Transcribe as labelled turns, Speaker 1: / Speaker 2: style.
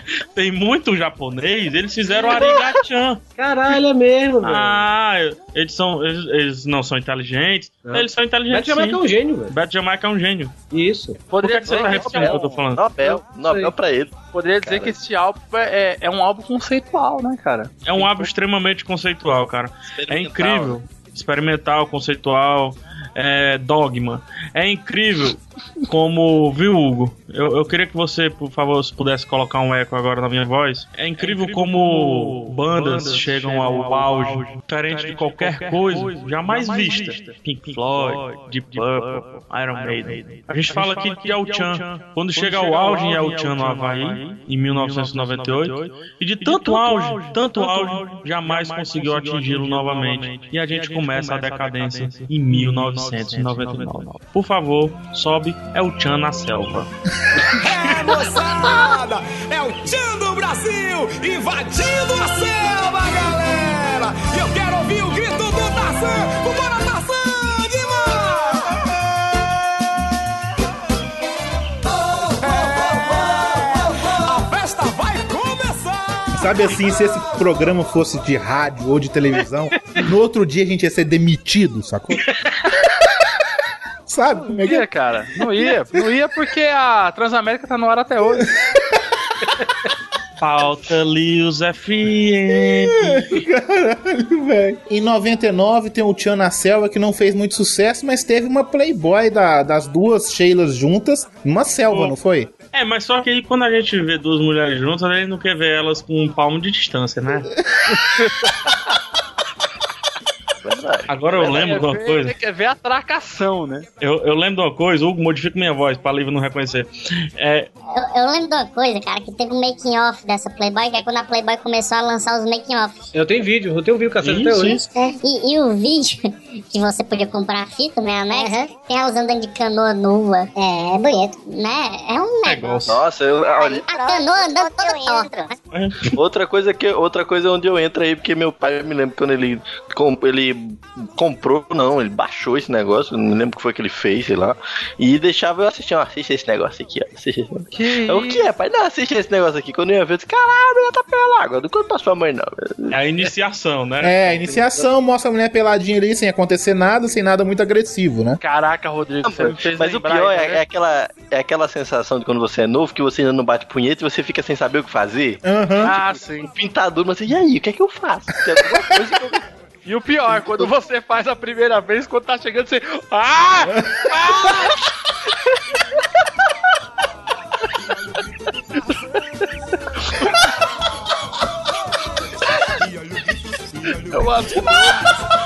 Speaker 1: tem muito japonês, eles fizeram o Arigachan.
Speaker 2: Caralho, é mesmo, velho.
Speaker 1: Ah, eles, são, eles, eles não são inteligentes. Eles são inteligentes.
Speaker 2: Beto Jamaica
Speaker 1: sim.
Speaker 2: é um gênio, velho.
Speaker 1: Beto Jamaica é um gênio.
Speaker 2: Isso.
Speaker 1: Por que, que você tá repetindo o que eu tô falando?
Speaker 3: Nobel, Nobel pra ele.
Speaker 4: Poderia dizer que esse álbum é, é- é um álbum conceitual, né, cara?
Speaker 1: É um álbum extremamente conceitual, cara. É incrível. Experimental, conceitual, é, dogma. É incrível como, viu, Hugo? Eu, eu queria que você, por favor, se pudesse colocar um eco agora na minha voz. É incrível, como, bandas, chegam, ao, auge, diferente, de qualquer, coisa, jamais, vista. Pink Floyd, Deep Purple, Iron Maiden. A gente fala aqui de El-Chan. É Quando, chega ao auge em El-Chan no Havaí, em 1998, e de tanto auge, tanto auge, jamais conseguiu atingi-lo novamente. E a gente começa a decadência em 1999. Por favor, sobe El-Chan na selva.
Speaker 5: É, moçada! É o Tchan do Brasil invadindo a selva, galera! E eu quero ouvir o grito do Tarzan! O Bora Tarzan, Guimar! A festa vai começar!
Speaker 6: Sabe assim, se esse programa fosse de rádio ou de televisão, no outro dia a gente ia ser demitido, sacou? Sabe como é que
Speaker 4: Não ia, cara. Não ia. Não ia porque a Transamérica tá no ar até hoje.
Speaker 1: Falta Lewis FM.
Speaker 6: Caralho, velho. é? Em 99 tem o Tchan na Selva, que não fez muito sucesso, mas teve uma Playboy da- das duas Sheilas juntas numa selva, não foi?
Speaker 1: É, mas só que aí quando a gente vê duas mulheres juntas, a gente não quer ver elas com um palmo de distância, né? Agora eu lembro de uma
Speaker 4: Quer ver-
Speaker 2: né?
Speaker 1: coisa.
Speaker 4: Quer ver a tracação, né?
Speaker 1: Eu, eu lembro de uma coisa, Hugo, modifica minha voz pra Lívia não reconhecer. É,
Speaker 7: Eu, eu lembro de uma coisa, cara, que teve um making off dessa Playboy, que é quando a Playboy começou a lançar os making offs.
Speaker 2: Eu tenho vídeo, eu tenho vídeo cassete até
Speaker 7: Isso,
Speaker 2: hoje.
Speaker 7: isso. E, e o vídeo que você podia comprar a fita, né, né? Tem elas andando de canoa nua. É, é bonito, né? É um negócio.
Speaker 3: Nossa, eu, olha,
Speaker 7: A canoa andando toda torta. mas
Speaker 3: outra coisa que outra coisa é onde eu entro aí, porque meu pai eu me lembro quando ele com- ele comprou, não, ele baixou esse negócio, não me lembro o que foi que ele fez, sei lá, e deixava eu assistir, ó, assiste esse negócio aqui, ó, assiste esse negócio. Eu, o que é, pai? Não, assiste esse negócio aqui. Quando eu ia ver, eu disse, caralho, ela tá pela água, não conta pra sua mãe, não.
Speaker 1: É a iniciação, né?
Speaker 6: É, a iniciação mostra a mulher peladinha ali sem acontecer nada, sem nada muito agressivo, né?
Speaker 4: Caraca, Rodrigo, você me fez
Speaker 3: Mas o
Speaker 4: lembrar,
Speaker 3: pior é,
Speaker 4: né?
Speaker 3: é aquela, é aquela sensação de quando você é novo, que você ainda não bate punheta e você fica sem saber o que fazer.
Speaker 4: Ah, sim.
Speaker 3: Pintador, mas e aí, o que é que eu faço?
Speaker 4: E o pior, quando você faz a primeira vez, quando tá chegando, você. Ah! ah!
Speaker 5: Eu adoro.